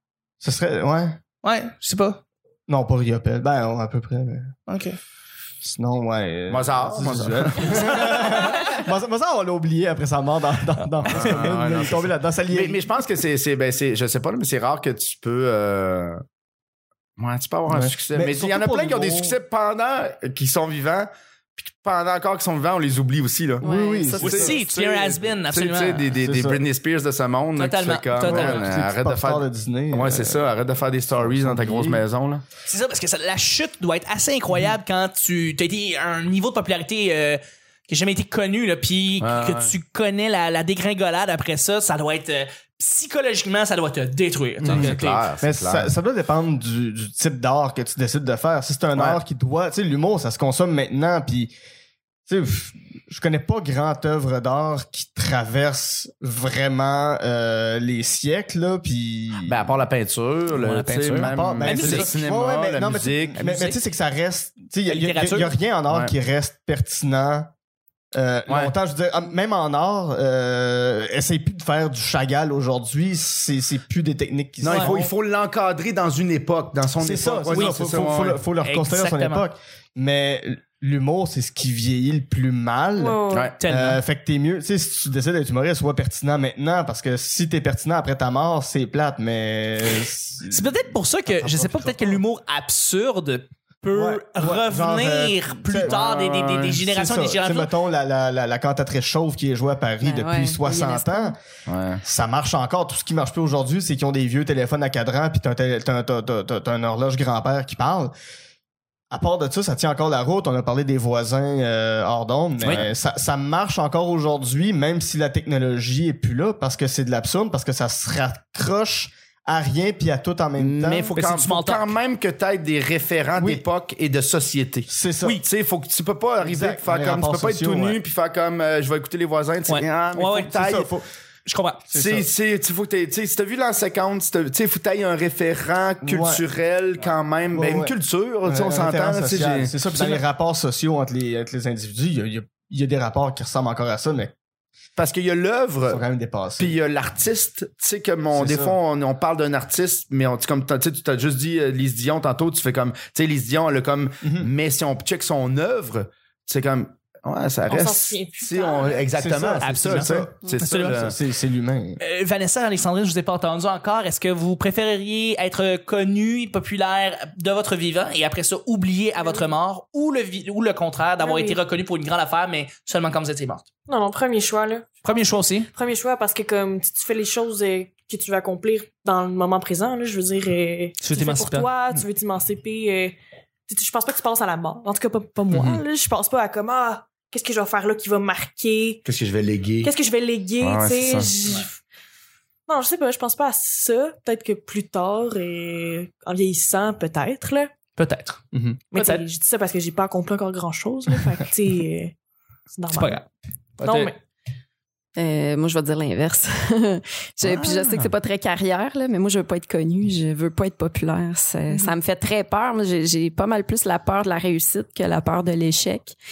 Ce serait, ouais. Ouais, je sais pas. Non, pas Riopel. Ben, on- à peu près. mais OK. Sinon, ouais. euh, Mozart, c'est Mozart. visuel. Mozart. Mozart, on l'a oublié après sa mort dans, dans, dans la semaine. ouais, Ah, non, il est c'est tombé là-dedans, ça Mais, liait. mais je pense que c'est, c'est, ben, c'est, je sais pas, là, mais c'est rare que tu peux, euh, ouais, tu peux avoir un Ouais. succès. Mais Mais il y en surtout a pour plein qui ont des l'humour. succès pendant qu'ils sont vivants, puis que pendant encore qu'ils sont vivants, on les oublie aussi, là. Oui, oui, ça, c'est Aussi, ça. tu deviens un has-been, Tu sais, tu absolument. sais, des, des, C'est des ça. Britney Spears de ce monde, là, qui Totalement, fait comme, totalement. man, Ouais, arrête de faire, de euh. dîner. ouais, c'est ça, arrête de faire des stories dans ta grosse oublié. maison, là. C'est Mm. ça, parce que ça- la chute doit être assez incroyable quand tu as été à un niveau de popularité euh, qui a jamais été connu, là, puis Ouais, que ouais. tu connais la, la dégringolade après ça, ça doit être. euh, psychologiquement, ça doit te détruire. Mm. T'as- Hmm. C'est clair, Mais c'est ça, clair. ça doit dépendre du, du type d'art que tu décides de faire. Si c'est un Ouais. art qui doit, tu sais, l'humour, ça se consomme maintenant, puis tu sais, pff, je connais pas grand œuvre d'art qui traverse vraiment euh, les siècles, là, puis. Ben, à part la peinture, Ouais, le, la tu sais, peinture. même, À part- ben, même la c'est le musique. ça. cinéma, Ouais, ouais, mais la non, mais tu- musique. Mais, mais tu sais, c'est que ça reste. Tu sais, il y, a- La il y a- il y a littérature. rien en art Ouais. qui reste pertinent. euh, Ouais. Longtemps, je veux dire, ah, même en art, euh, essaye plus de faire du Chagall aujourd'hui, c'est c'est plus des techniques qui Non, sont. il faut, il faut l'encadrer dans une époque, dans son époque. C'est ça, Ouais, oui, non, faut, c'est faut- ça, faut ouais. le, faut le reconstruire à son Exactement. époque. Mais l'humour, c'est ce qui vieillit le plus mal. Ouais. Tellement. Euh, fait que t'es mieux, tu sais, si tu décides d'être humoriste, sois pertinent maintenant, parce que si t'es pertinent après ta mort, c'est plate, mais. C'est peut-être pour ça que je sais pas, peut-être que l'humour absurde peut Ouais, ouais, genre, euh, revenir plus C'est- tard des, des, des, des C'est générations ça. des Tu sais, générations. mettons la, la, la, la cantatrice chauve qui est jouée à Paris Ben depuis ouais, 60 ans, William Ouais. ça marche encore. Tout ce qui marche plus aujourd'hui, c'est qu'ils ont des vieux téléphones à cadran, puis t'as un, tél- t'as un- t'as- t'as- t'as- t'as un horloge grand-père qui parle. À part de ça, ça tient encore la route. On a parlé des voisins euh, hors d'onde, mais Oui. ça, ça marche encore aujourd'hui, même si la technologie est plus là, parce que c'est de l'absurde, parce que ça se raccroche à rien puis à tout en même temps. Mais il faut, Mais quand, c'est du small faut talk. quand même que tu aies des référents Oui. d'époque et de société. C'est ça. Tu sais, faut que tu peux pas arriver Exact. pis faire Les comme tu peux rapports pas être sociaux, tout nu ouais. puis faire comme euh, je vais écouter les voisins, tu sais, Ouais. ah, mais Ouais, faut ouais, que c'est C'est t'ailles- ça, faut- Je comprends. c'est C'est, ça. c'est, tu faut que t'aies- tu sais, si t'as vu l'an 50, si t'as- tu sais, faut que t'ailles un référent culturel quand même, Ouais, ben, une ouais. culture, tu sais, Un- on un s'entend, référent tu sais, social. j'ai- Euh, C'est ça, puis dans les rapports sociaux entre les, entre les individus, il y a, il y a- il y a des rapports qui ressemblent encore à ça, mais qui parce qu'il y a sont l'œuvre, quand même dépassés. puis il y a l'artiste, tu sais, comme on, C'est des ça. fois, on, on parle d'un artiste, mais on, tu sais, comme, t'as- tu sais, tu t'as juste dit euh, Lise Dion tantôt, tu fais comme, tu sais, Lise Dion, elle a comme, Mhm. mais si on check son œuvre, c'est comme, ouais, ça On s'en reste. souvient plus tu sais, tard. on- exactement, C'est ça, c'est ça, absolument. tu sais, c'est ça, Absolument. le- C'est c'est l'humain. Euh, Vanessa, Alexandrine, je vous ai pas entendu encore. Est-ce que vous préféreriez être connu, populaire de votre vivant et après ça oublié à votre mort ou le, vi- ou le contraire d'avoir Oui. été reconnu pour une grande affaire mais seulement quand vous étiez morte? Non, mon premier choix, là. Premier choix aussi. Premier choix parce que, comme, si tu fais les choses euh, que tu veux accomplir dans le moment présent, là, je veux dire, euh, tu, fais pour t'émanciper. toi, tu veux t'émanciper. euh, tu- tu- je pense pas que tu penses à la mort. En tout cas, pas, pas moi. Mhm. là. je pense pas à comment, qu'est-ce que je vais faire là qui va marquer, Qu'est-ce que je vais léguer? qu'est-ce que je vais léguer, Ouais, ouais, tu sais. c'est je- Non, je sais pas, je pense pas à ça. Peut-être que plus tard, et en vieillissant, peut-être, là. Peut-être. Mais Peut-être. tu sais, je dis ça parce que j'ai pas accompli encore grand-chose, là. Fait que, tu sais, euh, c'est normal. C'est pas grave. Non, mais Euh, moi, je vais dire l'inverse. Je- Ah. Puis je sais que c'est pas très carrière, là, mais moi, je veux pas être connue, je veux pas être populaire. Ça, ça me fait très peur. Moi, j'ai- j'ai pas mal plus la peur de la réussite que la peur de l'échec.